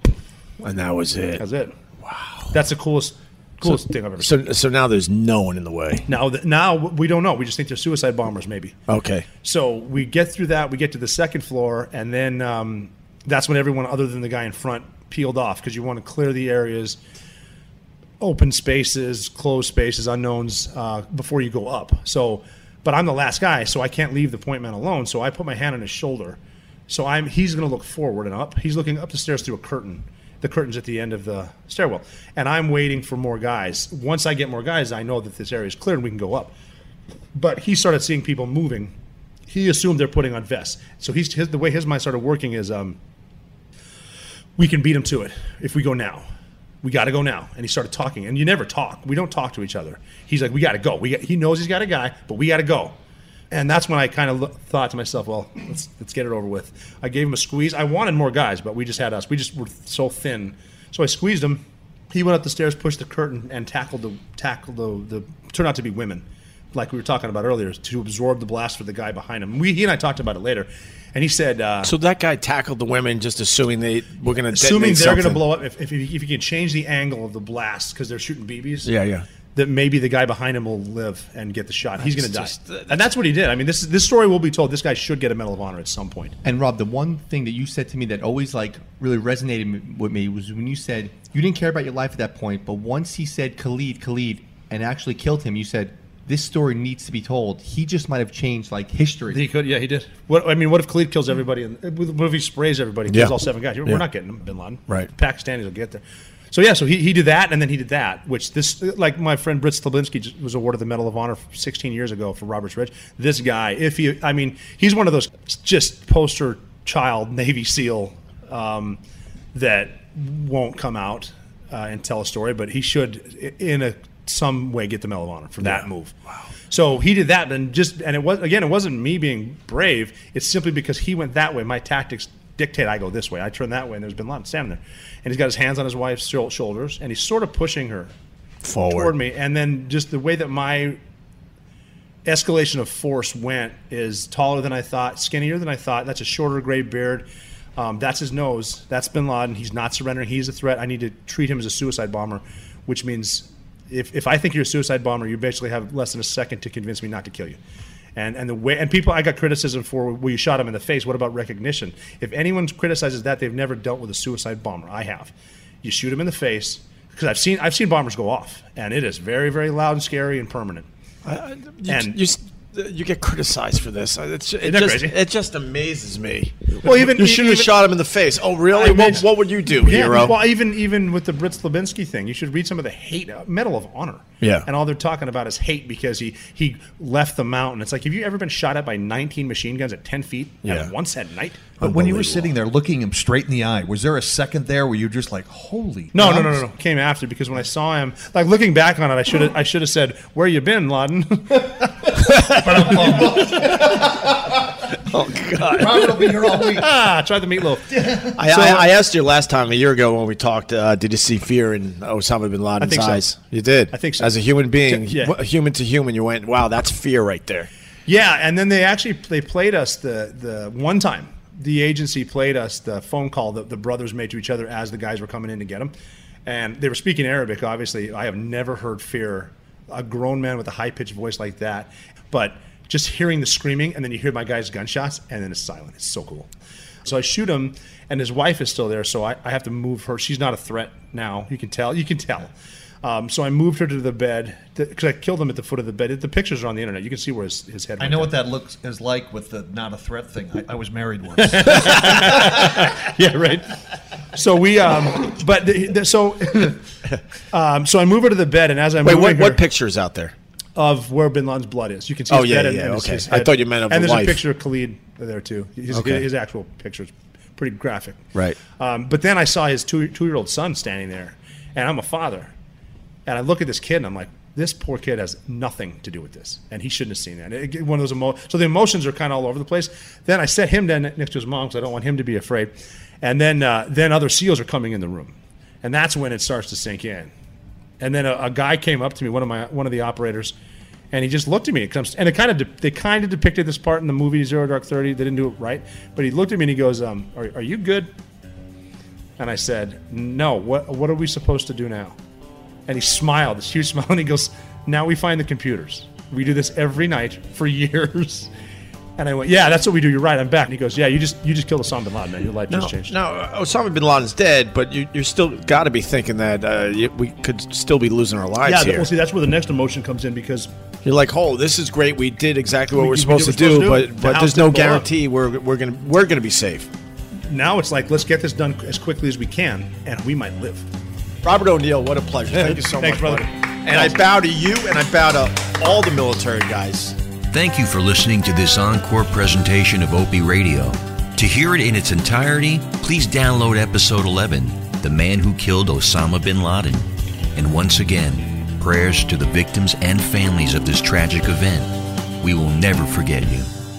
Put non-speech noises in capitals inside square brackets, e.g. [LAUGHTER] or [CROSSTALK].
and that was it. That's it. Wow. That's the coolest coolest thing I've ever seen. So, so now there's no one in the way. Now, th- now we don't know. We just think they're suicide bombers, maybe. Okay. So we get through that. We get to the second floor, and then um, that's when everyone other than the guy in front peeled off because you want to clear the areas, open spaces, closed spaces, unknowns uh, before you go up. So, but I'm the last guy, so I can't leave the point man alone. So I put my hand on his shoulder. So I'm he's going to look forward and up. He's looking up the stairs through a curtain. The curtain's at the end of the stairwell, and I'm waiting for more guys. Once I get more guys, I know that this area is clear and we can go up. But he started seeing people moving he assumed they're putting on vests. So he's his, the way his mind started working is um, we can beat him to it if we go now. We got to go now. And he started talking. And you never talk. We don't talk to each other. He's like, we got to go. We got, he knows he's got a guy, but we got to go. And that's when I kind of lo- thought to myself, well, let's let's get it over with. I gave him a squeeze. I wanted more guys, but we just had us. We just were so thin. So I squeezed him. He went up the stairs, pushed the curtain, and tackled the tackled the, the turned out to be women, like we were talking about earlier, to absorb the blast for the guy behind him. We he and I talked about it later, and he said, uh, So that guy tackled the women just assuming they were going to assuming they're going to blow up, if, if you- if you can change the angle of the blast because they're shooting BBs, Yeah, yeah. that maybe the guy behind him will live and get the shot. He's going to That's die, just- uh, and that's what he did. I mean, this this story will be told. This guy should get a Medal of Honor at some point. And Rob, the one thing that you said to me that always like really resonated m- with me was when you said you didn't care about your life at that point, but once he said Khalid, Khalid, and actually killed him, you said this story needs to be told. He just might have changed like history. He could, yeah, he did. What I mean, what if Khalid kills everybody? And uh, what if he sprays everybody? Kills Yeah. all seven guys? We're Yeah. not getting him, Bin Laden. Right. Pakistanis will get there. So yeah, so he, he did that, and then he did that. Which this, like my friend Britt Slabinski j- was awarded the Medal of Honor 16 years ago for Roberts Ridge. This guy, if he, I mean, he's one of those just poster child Navy SEAL um, that won't come out uh, and tell a story, but he should, i- in a some way, get the Medal of Honor for that Yeah. move. So he did that, and just and it was again, it wasn't me being brave. It's simply because he went that way. My tactics dictate I go this way. I turn that way, and there's Bin Laden standing there, and he's got his hands on his wife's shou- shoulders, and he's sort of pushing her Forward. toward me, and then just the way that my escalation of force went is taller than I thought, skinnier than I thought. That's a shorter gray beard. Um, that's his nose. That's Bin Laden. He's not surrendering. He's a threat. I need to treat him as a suicide bomber, which means if, if I think you're a suicide bomber, you basically have less than a second to convince me not to kill you. And, and the way and people I got criticism for well you shot him in the face. What about recognition? If anyone criticizes that, they've never dealt with a suicide bomber. I have. You shoot him in the face because I've seen I've seen bombers go off, and it is very very loud and scary and permanent. You, And- you, s- you get criticized for this. It's, it, Isn't that just, crazy? it just amazes me. Well, even- e- you should have even- shot him in the face. Oh, really? I What, mean- what would you do, Yeah, hero? Well, even even with the Brits Levinsky thing, you should read some of the hate uh, Medal of Honor. Yeah. and all they're talking about is hate because he he left the mountain. It's like, have you ever been shot at by 19 machine guns at 10 feet Yeah. at once at night? But when you were sitting there looking him straight in the eye, was there a second there where you're just like, holy? No, no, God. no, no, no. Came after because when I saw him, like looking back on it, I should have I should have said, "Where you been, Laden?" [LAUGHS] [LAUGHS] oh, God. Robert will be here all week. ah, try the meatloaf. I, So- I, I asked you last time, a year ago when we talked, uh, did you see fear in Osama bin Laden's think so. eyes? You did. I think so. As a human being, Yeah. hu- human to human, you went, wow, that's fear right there. Yeah, and then they actually they played us the the one time the agency played us the phone call that the brothers made to each other as the guys were coming in to get them, and they were speaking Arabic. Obviously, I have never heard fear a grown man with a high pitched voice like that, but just hearing the screaming and then you hear my guys gunshots and then it's silent. It's so cool. So I shoot him, and his wife is still there. So I, I have to move her. She's not a threat now. You can tell. You can tell. Um, so I moved her to the bed because I killed him at the foot of the bed. The pictures are on the internet. You can see where his, his head. I know what that looks is like with the not a threat thing. I, I was married once. [LAUGHS] yeah, right. So we, um, but the, the, so, [LAUGHS] um, so I move her to the bed, and as I wait, move what her, what picture is out there? of where Bin Laden's blood is. You can see. Oh, his yeah, head and- yeah, and his- okay. his I head. thought you meant of And the there's wife. a picture of Khalid there too. His, Okay. his actual picture is pretty graphic. Right. Um, but then I saw his two two year old son standing there, and I'm a father, and I look at this kid and I'm like, this poor kid has nothing to do with this, and he shouldn't have seen that. It- one of those emo- so the emotions are kind of all over the place. Then I set him down next to his mom because I don't want him to be afraid, and then uh, then other seals are coming in the room, and that's when it starts to sink in. And then a, a guy came up to me, one of my one of the operators, and he just looked at me. It comes and it kind of de- they kind of depicted this part in the movie Zero Dark Thirty. They didn't do it right, but he looked at me and he goes, um, are, "Are you good?" And I said, "No. What what are we supposed to do now?" And he smiled, this huge [LAUGHS] smile, and he goes, "Now we find the computers. We do this every night for [LAUGHS] years." And I went, "Yeah, that's what we do. You're right. I'm back." And he goes, "Yeah, you just you just killed Osama bin Laden, man. Your life No, just changed." no, Osama bin Laden's dead, but you, you're still got to be thinking that uh, you, we could still be losing our lives yeah, here. well, see, that's where the next emotion comes in because You're like, oh, this is great. We did exactly what We- we, are we did supposed to what we're do, supposed to do. but The but house there's no didn't blow up. guarantee we're we're gonna we're gonna be safe. now it's like let's get this done as quickly as we can, and we might live. Robert O'Neill, what a pleasure. Thank you [LAUGHS] so Thanks, much, brother. buddy. And I bow to you, and I bow to all the military guys. Thank you for listening to this encore presentation of Opie Radio. To hear it in its entirety, please download episode 11 The Man Who Killed Osama bin Laden. And once again, prayers to the victims and families of this tragic event. We will never forget you.